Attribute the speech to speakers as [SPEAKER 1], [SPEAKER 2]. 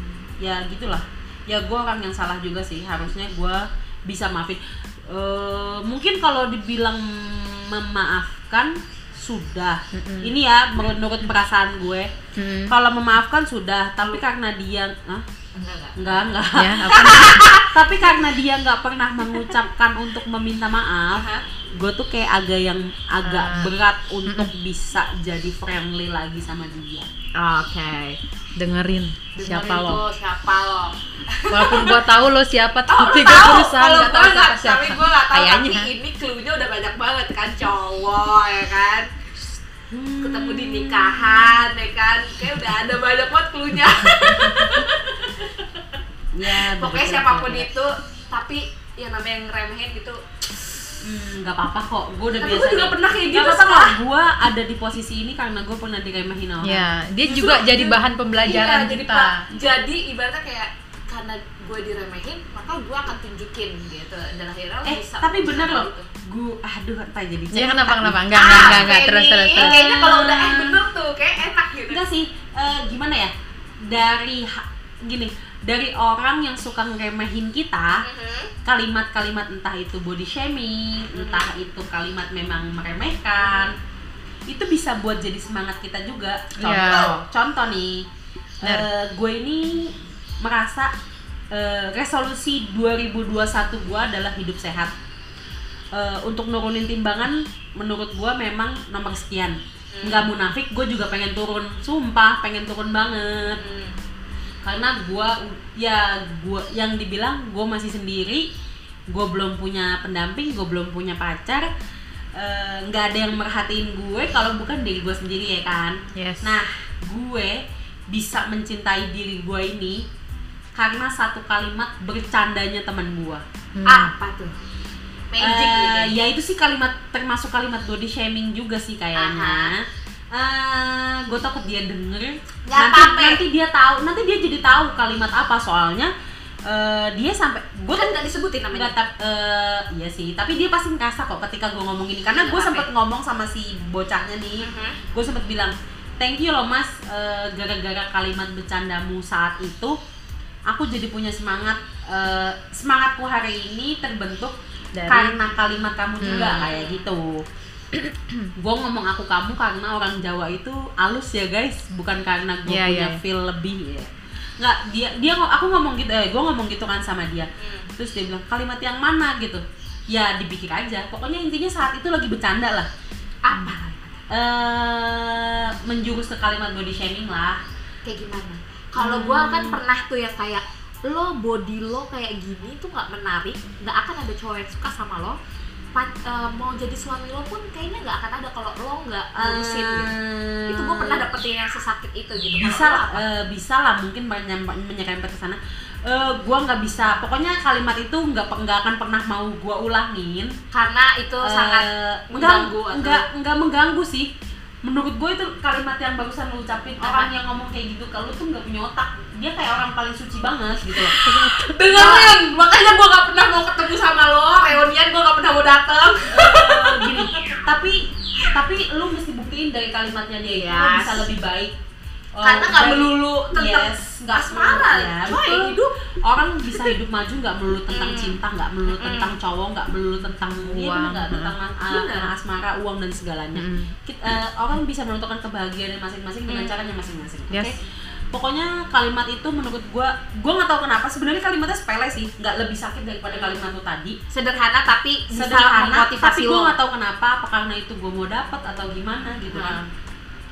[SPEAKER 1] Ya gitulah. Ya gue orang yang salah juga sih harusnya gue bisa maafin. Eh, mungkin kalau dibilang memaafkan sudah. Ini ya menurut perasaan gue.
[SPEAKER 2] Mm.
[SPEAKER 1] kalau memaafkan sudah. Tapi karena dia Hah?
[SPEAKER 3] Enggak enggak
[SPEAKER 1] enggak enggak
[SPEAKER 2] Ya, apa?
[SPEAKER 1] tapi karena dia nggak pernah mengucapkan untuk meminta maaf gue tuh kayak agak yang agak
[SPEAKER 2] Ah.
[SPEAKER 1] berat untuk bisa jadi friendly lagi sama dia
[SPEAKER 2] Oke, dengerin siapa
[SPEAKER 3] Dengerin
[SPEAKER 2] lo.
[SPEAKER 3] tuh, siapa lo
[SPEAKER 2] Walaupun gua tahu lo siapa,
[SPEAKER 3] Oh,
[SPEAKER 2] tapi
[SPEAKER 3] tahu.
[SPEAKER 2] berusaha
[SPEAKER 3] kalau
[SPEAKER 2] nggak
[SPEAKER 3] gue
[SPEAKER 2] tahu
[SPEAKER 3] nggak
[SPEAKER 2] siapa siapa.
[SPEAKER 3] tapi gue nggak tahu
[SPEAKER 2] Kayaknya.
[SPEAKER 3] tapi ini clue-nya udah banyak banget kan cowok ya kan ketemu di nikahan ya kan kayak udah ada banyak banget clue-nya
[SPEAKER 1] ya
[SPEAKER 3] pokoknya siapa
[SPEAKER 1] pun
[SPEAKER 3] itu tapi yang namanya yang ngeremehin gitu
[SPEAKER 1] Hmm, nggak apa-apa kok gue udah
[SPEAKER 3] Tapi
[SPEAKER 1] biasa
[SPEAKER 3] gua juga pernah kayak gitu,
[SPEAKER 1] apa-apa
[SPEAKER 3] Sah.
[SPEAKER 1] kok gue ada di posisi ini karena gue pernah diremehin orang
[SPEAKER 2] Ya, dia
[SPEAKER 3] Justru
[SPEAKER 2] juga jadi
[SPEAKER 3] dia-
[SPEAKER 2] bahan pembelajaran
[SPEAKER 3] iya, jadi
[SPEAKER 2] kita.
[SPEAKER 3] pa- jadi ibaratnya kayak karena gue diremehin maka gue akan tunjukin gitu dan akhirnya
[SPEAKER 1] eh
[SPEAKER 3] bisa
[SPEAKER 1] tapi bener loh
[SPEAKER 3] gitu.
[SPEAKER 1] gue aduh apa jadi
[SPEAKER 2] Ya
[SPEAKER 1] cerita
[SPEAKER 2] kenapa
[SPEAKER 1] nih.
[SPEAKER 2] kenapa? Enggak, enggak, enggak, enggak.
[SPEAKER 3] Ah,
[SPEAKER 2] Terus terus terus.
[SPEAKER 3] kayaknya kalau udah eh bener tuh kayak enak gitu
[SPEAKER 1] enggak sih eh, gimana ya dari gini dari orang yang suka ngeremehin kita
[SPEAKER 3] Mhm.
[SPEAKER 1] kalimat-kalimat entah itu body shaming entah itu kalimat memang meremehkan itu bisa buat jadi semangat kita juga. Contoh
[SPEAKER 2] Ya.
[SPEAKER 1] contoh nih eh, gue ini merasa eh, resolusi 2021 gue adalah hidup sehat. Eh, untuk nurunin timbangan menurut gue memang nomor sekian. Nggak munafik gue juga pengen turun. Sumpah pengen turun banget.
[SPEAKER 3] Hmm.
[SPEAKER 1] Karena gua ya gua yang dibilang gue masih sendiri gue belum punya pendamping gue belum punya pacar eh, nggak ada yang merhatiin gue kalau bukan diri gue sendiri ya kan
[SPEAKER 2] Yes.
[SPEAKER 1] nah gue bisa mencintai diri gue ini karena satu kalimat bercandanya teman gue
[SPEAKER 2] Hmm.
[SPEAKER 3] apa tuh magic kayaknya.
[SPEAKER 1] ya itu sih kalimat termasuk kalimat body shaming juga sih kayaknya. Eh, gue takut dia denger.
[SPEAKER 3] Nggak
[SPEAKER 1] nanti
[SPEAKER 3] apa-apa.
[SPEAKER 1] nanti dia tahu, nanti dia jadi tahu kalimat apa soalnya. eh, dia sampai gue
[SPEAKER 3] kan nggak disebutin namanya
[SPEAKER 1] nggak tap eh, iya sih tapi dia pasti ngerasa kok ketika gue ngomong ini karena gue sempet ngomong sama si bocahnya nih
[SPEAKER 3] Mhm.
[SPEAKER 1] gue sempet bilang thank you loh mas eh, gara-gara kalimat bercandamu saat itu aku jadi punya semangat eh, semangatku hari ini terbentuk
[SPEAKER 2] Dari-
[SPEAKER 1] karena kalimat kamu juga
[SPEAKER 2] Hmm.
[SPEAKER 1] kayak gitu gue ngomong aku kamu karena orang Jawa itu halus ya guys. Bukan karena gue
[SPEAKER 2] Iya,
[SPEAKER 1] punya
[SPEAKER 2] iya.
[SPEAKER 1] feel lebih ya. Nggak dia dia aku ngomong gitu eh gue ngomong gitu kan sama dia.
[SPEAKER 3] Hmm.
[SPEAKER 1] terus dia bilang kalimat yang mana? gitu. Ya dipikir aja. Pokoknya intinya saat itu lagi bercanda lah.
[SPEAKER 3] Apa
[SPEAKER 1] eh menjurus ke kalimat body shaming lah.
[SPEAKER 3] Kayak gimana? Kalau gua kan pernah tuh yang kayak lo body lo kayak gini tuh nggak menarik nggak akan ada cowok yang suka sama lo Eh, mau jadi suami lo pun kayaknya nggak akan ada kalau lo nggak ngurusin gitu
[SPEAKER 1] Eh,
[SPEAKER 3] itu gue pernah dapetin yang sesakit itu gitu.
[SPEAKER 1] Bisa lah eh, bisa lah mungkin menyerempet ke sana. Eh, gua nggak bisa. Pokoknya kalimat itu nggak nggak akan pernah mau gua ulangin.
[SPEAKER 3] Karena itu
[SPEAKER 1] Eh,
[SPEAKER 3] sangat
[SPEAKER 1] enggak,
[SPEAKER 3] mengganggu atau
[SPEAKER 1] enggak enggak mengganggu sih menurut gue itu kalimat yang barusan lu ucapin orang yang ngomong kayak gitu kalau tuh nggak punya otak. Dia kayak orang paling suci banget gitu loh.
[SPEAKER 3] Dengerin! Makanya gue nggak pernah mau ketemu sama lo reunian gue nggak pernah mau dateng.
[SPEAKER 1] Eh, gini. Tapi tapi lu mesti buktiin dari kalimatnya dia itu
[SPEAKER 3] Yes.
[SPEAKER 1] lu bisa lebih baik Eh,
[SPEAKER 3] karena nggak melulu tentang
[SPEAKER 1] yes, nggak
[SPEAKER 3] asmara
[SPEAKER 1] ya,
[SPEAKER 3] coy.
[SPEAKER 1] betul.
[SPEAKER 3] hidup.
[SPEAKER 1] Orang bisa hidup maju nggak melulu tentang cinta nggak melulu tentang cowok nggak melulu tentang
[SPEAKER 2] Uang.
[SPEAKER 1] nggak tentang uh, asmara uang dan segalanya.
[SPEAKER 2] Mm.
[SPEAKER 1] Kit- eh, orang bisa menentukan kebahagiaan masing-masing dengan
[SPEAKER 3] Hmm.
[SPEAKER 1] caranya masing-masing oke?
[SPEAKER 2] Yes.
[SPEAKER 1] pokoknya kalimat itu menurut gua gua nggak tahu kenapa sebenarnya kalimatnya sepele sih. Nggak lebih sakit daripada kalimat lu tadi.
[SPEAKER 3] Sederhana tapi
[SPEAKER 1] sederhana tapi gue
[SPEAKER 3] lo
[SPEAKER 1] nggak tahu kenapa apa karena itu gue mau dapat atau gimana gitu kan.
[SPEAKER 3] Hmm.